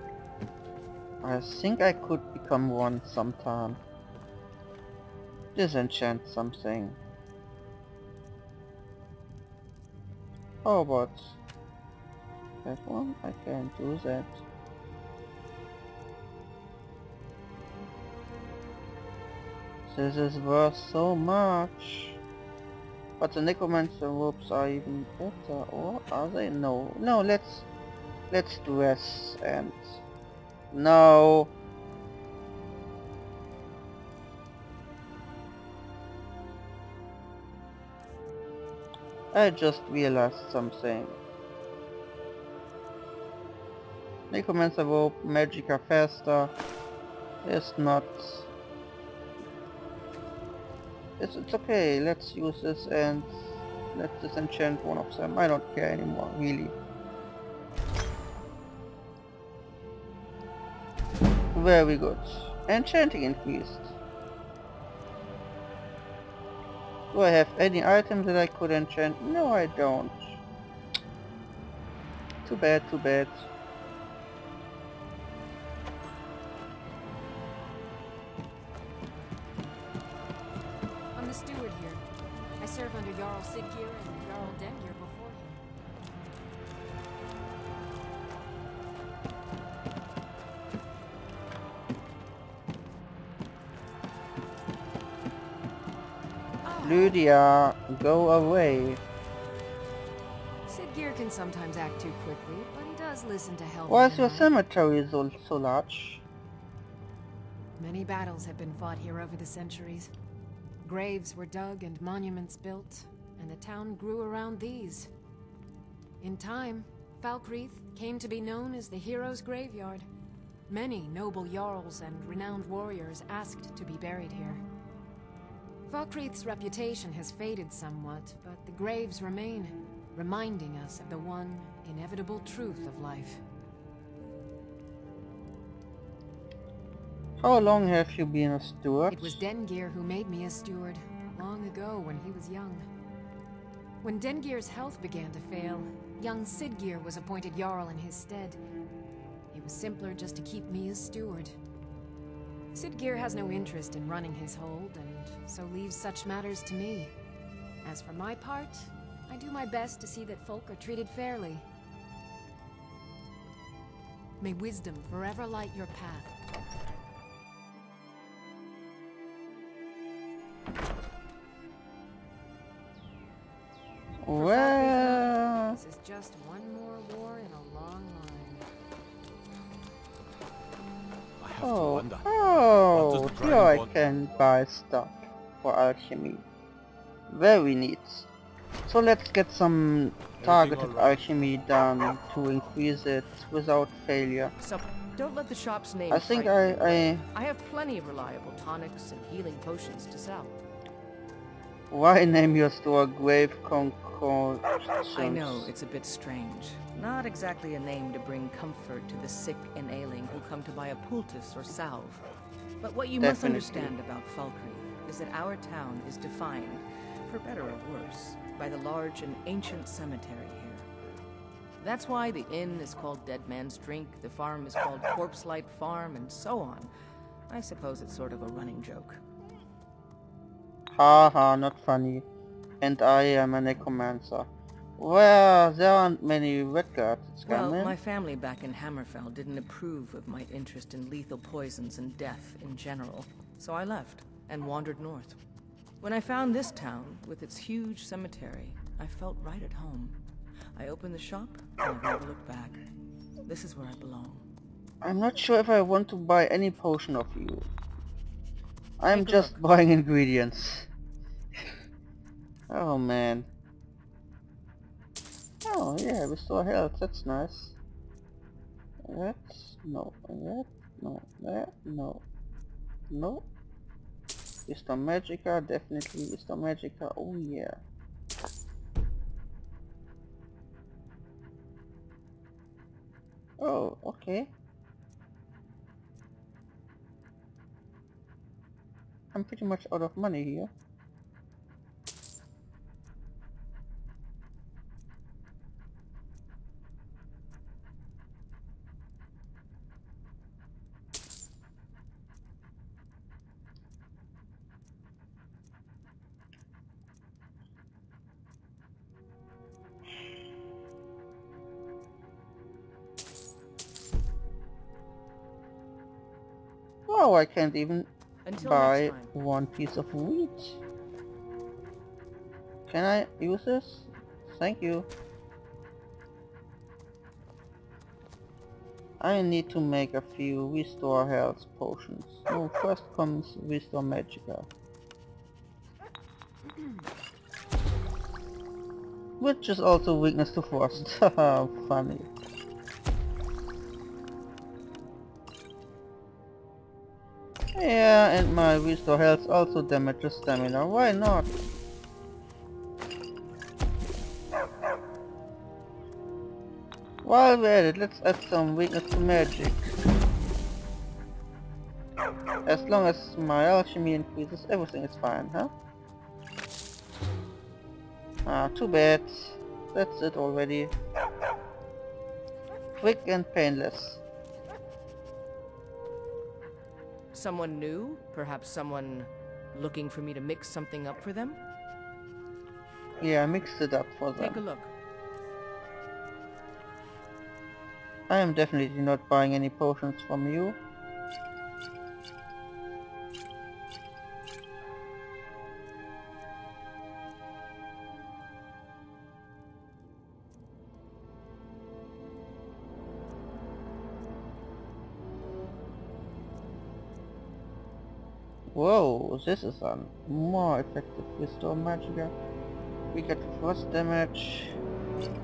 I think I could become one sometime. Disenchant something. How about that one? I can do that. This is worth so much. But the necromancer robes are even better, or are they? No. No, let's let's dress and no. I just realized something. Necromancer robe, Magicka faster is not... It's, it's okay, let's use this and let's disenchant one of them. I don't care anymore, really. Very good. Enchanting increased. Do I have any item that I could enchant? No, I don't. Too bad, too bad. Under Jarl Siddgeir and Jarl Dengeir before him. Ah, Lydia, go away. Siddgeir can sometimes act too quickly, but he does listen to help. Why is your cemetery so, so large? Many battles have been fought here over the centuries. Graves were dug and monuments built, and the town grew around these. In time, Falkreath came to be known as the Hero's Graveyard. Many noble jarls and renowned warriors asked to be buried here. Falkreath's reputation has faded somewhat, but the graves remain, reminding us of the one inevitable truth of life. How long have you been a steward? It was Dengeir who made me a steward, long ago when he was young. When Dengeir's health began to fail, young Siddgeir was appointed Jarl in his stead. It was simpler just to keep me as steward. Siddgeir has no interest in running his hold, and so leaves such matters to me. As for my part, I do my best to see that folk are treated fairly. May wisdom forever light your path. Well, This is just one more war in a long line. I have to oh, wonder. oh, What does here I can buy stuff for alchemy. Very neat. So let's get some targeted alright? alchemy done to increase it without failure. So, don't let the shop's name I think I. I, I have plenty of reliable tonics and healing potions to sell. why name your store Grave I know, it's a bit strange. Not exactly a name to bring comfort to the sick and ailing who come to buy a poultice or salve. But what you must understand about Falkreath is that our town is defined, for better or worse, by the large and ancient cemetery here. That's why the inn is called Dead Man's Drink, the farm is called Corpse Light Farm, and so on. I suppose it's sort of a running joke. Ha ha, not funny. And I am a necromancer. Well, there aren't many red guards, Well, my family back in Hammerfell didn't approve of my interest in lethal poisons and death in general, so I left and wandered north. When I found this town, with its huge cemetery, I felt right at home. I opened the shop, and I've never looked back. This is where I belong. I'm not sure if I want to buy any potion of you. I'm Take just buying ingredients. Oh man. Oh yeah, we restore health, that's nice. That, no, that, no, that, no. No. Restore Magicka, definitely restore Magicka, oh yeah. Oh, okay. I'm pretty much out of money here. Oh, I can't even Until buy one piece of wheat. Can I use this? Thank you. I need to make a few restore health potions. Oh, first comes restore magicka. Which is also weakness to frost. Funny. Yeah, and my restore health also damages stamina. Why not? While we're at it, let's add some weakness to magic. As long as my alchemy increases, everything is fine, huh? Ah, too bad. That's it already. Quick and painless. Someone new? Perhaps someone looking for me to mix something up for them? Yeah, I mixed it up for them. Take a look. I am definitely not buying any potions from you. Whoa, this is a more effective restore magicka. We get frost damage.